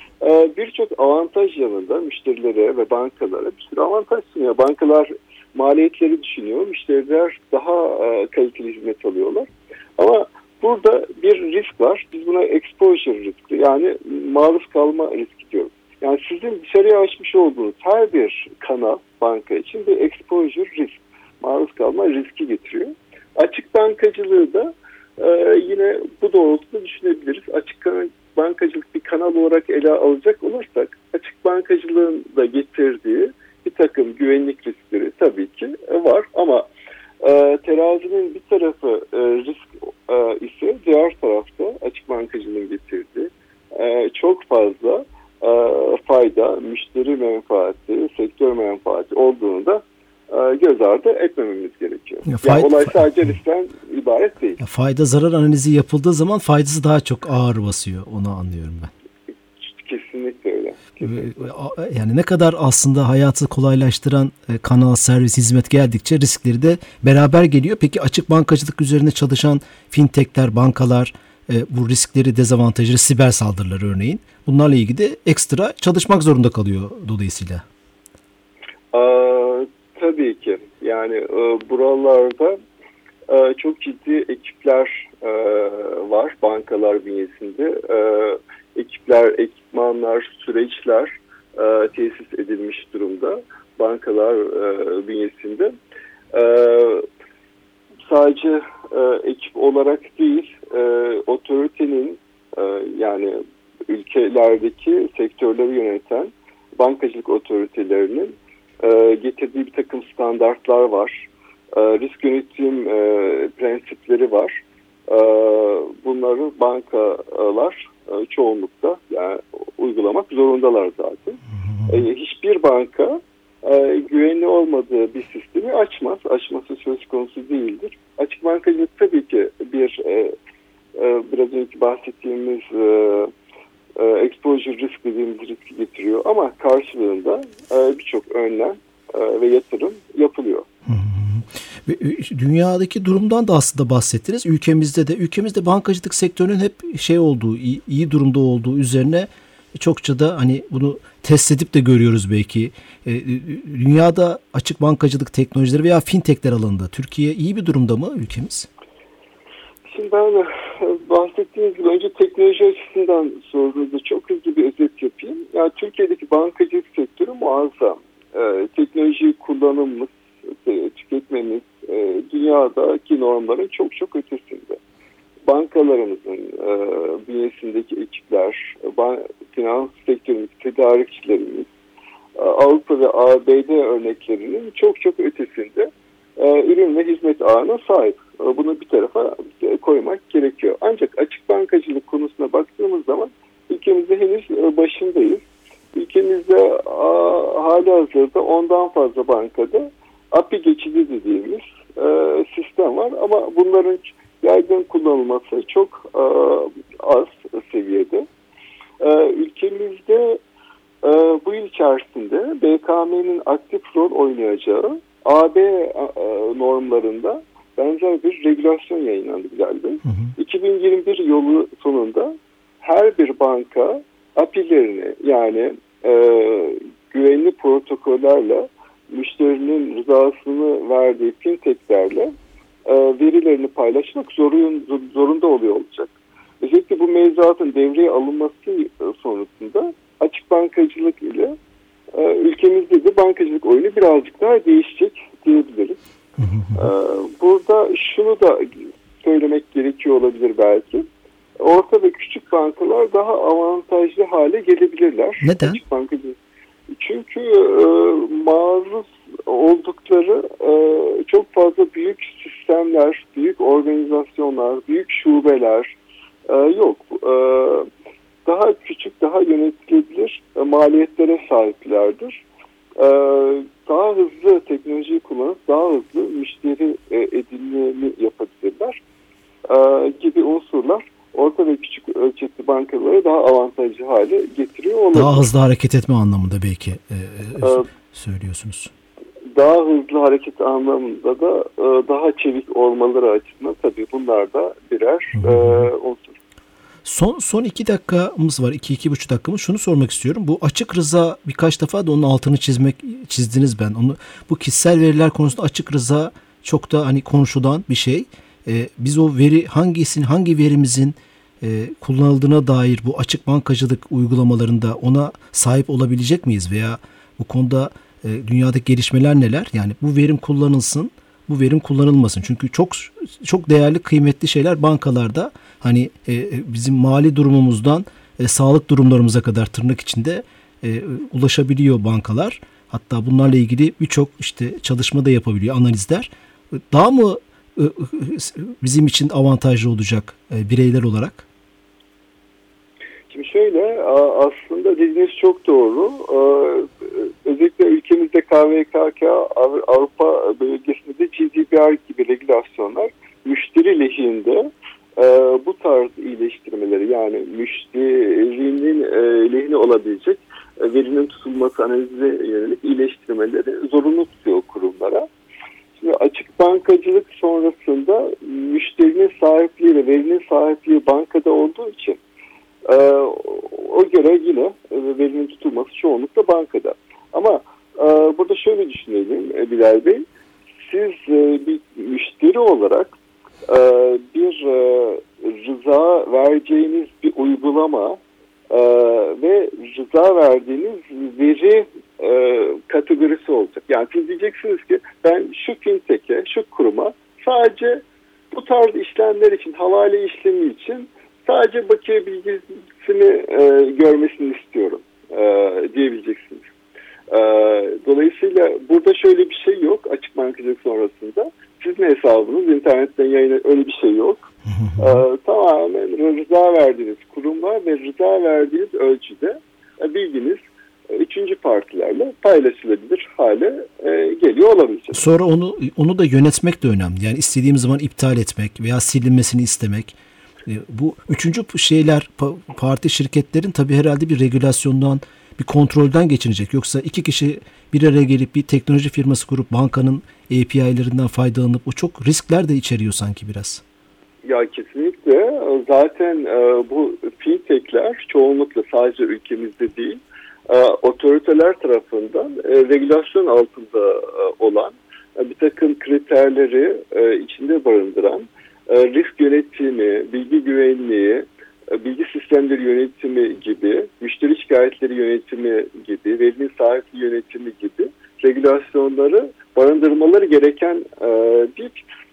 E, Birçok avantaj yanında müşterilere ve bankalara bir sürü avantaj sunuyor. Bankalar maliyetleri düşünüyor, müşteriler daha e, kaliteli hizmet alıyorlar. Ama burada bir risk var. Biz buna exposure riski yani maruz kalma riski diyoruz. Yani sizin dışarıya açmış olduğunuz her bir kanal banka için bir exposure risk, maruz kalma riski getiriyor. Açık bankacılığı da e, yine bu doğrultuda düşünebiliriz. Açık bankacılık bir kanal olarak ele alacak olursak açık bankacılığın da getirdiği bir takım güvenlik riskleri tabii ki var ama e, terazinin bir tarafı e, risk e, ise diğer tarafta açık bankacılığın getirdiği e, çok fazla e, fayda, müşteri menfaati, sektör menfaati olduğunu da e, göz ardı etmememiz gerekiyor. Ya fayda, yani olay sadece riskten ibaret değil. Ya fayda zarar analizi yapıldığı zaman faydası daha çok ağır basıyor. Onu anlıyorum ben. Kesinlikle öyle. Kesinlikle. Yani ne kadar aslında hayatı kolaylaştıran e, kanal, servis, hizmet geldikçe riskleri de beraber geliyor. Peki açık bankacılık üzerine çalışan fintechler, bankalar, e, bu riskleri, dezavantajları, siber saldırıları örneğin. Bunlarla ilgili de ekstra çalışmak zorunda kalıyor dolayısıyla. Aa, tabii ki. Yani e, buralarda e, çok ciddi ekipler e, var bankalar bünyesinde. E, ekipler, ekipmanlar, süreçler e, tesis edilmiş durumda bankalar e, bünyesinde. E, sadece e, ekip olarak değil, e, otoritenin e, yani ülkelerdeki sektörleri yöneten bankacılık otoritelerinin e, getirdiği bir takım standartlar var. E, risk yönetim e, prensipleri var. E, bunları bankalar e, çoğunlukta yani uygulamak zorundalar zaten. E, hiçbir banka e, güvenli olmadığı bir sistemi açmaz. Açması söz konusu değildir. Açık bankacılık tabii ki bir e, e, biraz önce bahsettiğimiz e, e, exposure risk dediğimiz riski getiriyor ama karşılığında e, birçok önlem e, ve yatırım yapılıyor. Dünyadaki durumdan da aslında bahsettiniz. Ülkemizde de ülkemizde bankacılık sektörünün hep şey olduğu, iyi, durumda olduğu üzerine çokça da hani bunu test edip de görüyoruz belki. E, dünyada açık bankacılık teknolojileri veya fintechler alanında Türkiye iyi bir durumda mı ülkemiz? Şimdi ben e, bahsettiğiniz gibi önce teknoloji açısından sorduğunuzda çok hızlı bir özet yapayım. Yani Türkiye'deki bankacılık sektörü muazzam. Ee, teknoloji kullanımımız, e, e, dünyadaki normların çok çok ötesinde. Bankalarımızın e, bünyesindeki ekipler, ban, finans sektörümüz, tedarikçilerimiz, e, Avrupa ve ABD örneklerinin çok çok ötesinde e, ürün ve hizmet ağına sahip. E, bunu bir tarafa koymak gerekiyor. Ancak açık bankacılık konusuna baktığımız zaman ülkemizde henüz e, başındayız. Ülkemizde hali hazırda ondan fazla bankada API geçidi dediğimiz e, sistem var ama bunların yaygın kullanılması çok e, az seviyede. E, ülkemizde e, bu yıl içerisinde BKM'nin aktif rol oynayacağı AB e, normlarında benzer bir regülasyon yayınlandı geldi. 2021 yolu sonunda her bir banka API'lerini yani e, güvenli protokollerle müşterinin rızasını verdiği fintechlerle e, verilerini paylaşmak zorun, zorunda oluyor olacak. Özellikle bu mevzuatın devreye alınması sonrasında açık bankacılık ile e, ülkemizde de bankacılık oyunu birazcık daha değişecek diyebiliriz. E, burada şunu da söylemek gerekiyor olabilir belki. Orta ve küçük bankalar daha avantajlı hale gelebilirler. Neden? Açık bankacılık çünkü e, maruz oldukları e, çok fazla büyük sistemler, büyük organizasyonlar, büyük şubeler e, yok. E, daha küçük, daha yönetilebilir e, maliyetlere sahiplerdir. E, daha hızlı teknolojiyi kullanıp daha hızlı müşteri e, edinimini yapabilirler e, gibi unsurlar orta ve küçük ölçekli bankaları daha avantajlı hale getiriyor olabilir. Daha hızlı hareket etme anlamında belki e, e, söylüyorsunuz. Daha hızlı hareket anlamında da daha çevik olmaları açısından tabii bunlar da birer unsur. Son, son iki dakikamız var. iki iki buçuk dakikamız. Şunu sormak istiyorum. Bu açık rıza birkaç defa da onun altını çizmek çizdiniz ben. Onu bu kişisel veriler konusunda açık rıza çok da hani konuşulan bir şey. Ee, biz o veri hangisinin hangi verimizin e, kullanıldığına dair bu açık bankacılık uygulamalarında ona sahip olabilecek miyiz veya bu konuda e, dünyadaki gelişmeler neler? Yani bu verim kullanılsın, bu verim kullanılmasın. Çünkü çok çok değerli, kıymetli şeyler bankalarda hani e, bizim mali durumumuzdan e, sağlık durumlarımıza kadar tırnak içinde e, ulaşabiliyor bankalar. Hatta bunlarla ilgili birçok işte çalışma da yapabiliyor, analizler. Daha mı e, bizim için avantajlı olacak e, bireyler olarak? Şimdi şöyle aslında dediğiniz çok doğru. Özellikle ülkemizde KVKK Avrupa bölgesinde de GDPR gibi regülasyonlar müşteri lehinde bu tarz iyileştirmeleri yani müşterinin lehine olabilecek verinin tutulması analize yönelik iyileştirmeleri zorunlu tutuyor kurumlara. Şimdi açık bankacılık sonrasında müşterinin sahipliği ve verinin sahipliği bankada olduğu için e, o göre yine e, verinin tutulması çoğunlukla bankada. Ama e, burada şöyle düşünelim e, Bilal Bey. Siz e, bir müşteri olarak e, bir e, rıza vereceğiniz bir uygulama e, ve rıza verdiğiniz veri e, kategorisi olacak. Yani siz diyeceksiniz ki ben şu fintech'e, şu kuruma sadece bu tarz işlemler için, havale işlemi için sadece bakiye bilgisini e, görmesini istiyorum e, diyebileceksiniz. E, dolayısıyla burada şöyle bir şey yok açık bankacılık sonrasında. Sizin hesabınız internetten yayın öyle bir şey yok. e, tamamen rıza verdiğiniz kurumlar ve rıza verdiğiniz ölçüde e, bilginiz e, üçüncü partilerle paylaşılabilir hale e, geliyor olabilecek. Sonra onu onu da yönetmek de önemli. Yani istediğimiz zaman iptal etmek veya silinmesini istemek. E, bu üçüncü şeyler parti şirketlerin tabii herhalde bir regülasyondan bir kontrolden geçirecek. Yoksa iki kişi bir araya gelip bir teknoloji firması kurup bankanın API'lerinden faydalanıp o çok riskler de içeriyor sanki biraz. Ya kesinlikle. Zaten e, bu fintechler çoğunlukla sadece ülkemizde değil, e, otoriteler tarafından e, regülasyon altında olan bir takım kriterleri içinde barındıran risk yönetimi, bilgi güvenliği, bilgi sistemleri yönetimi gibi, müşteri şikayetleri yönetimi gibi, verinin sahipliği yönetimi gibi regülasyonları barındırmaları gereken bir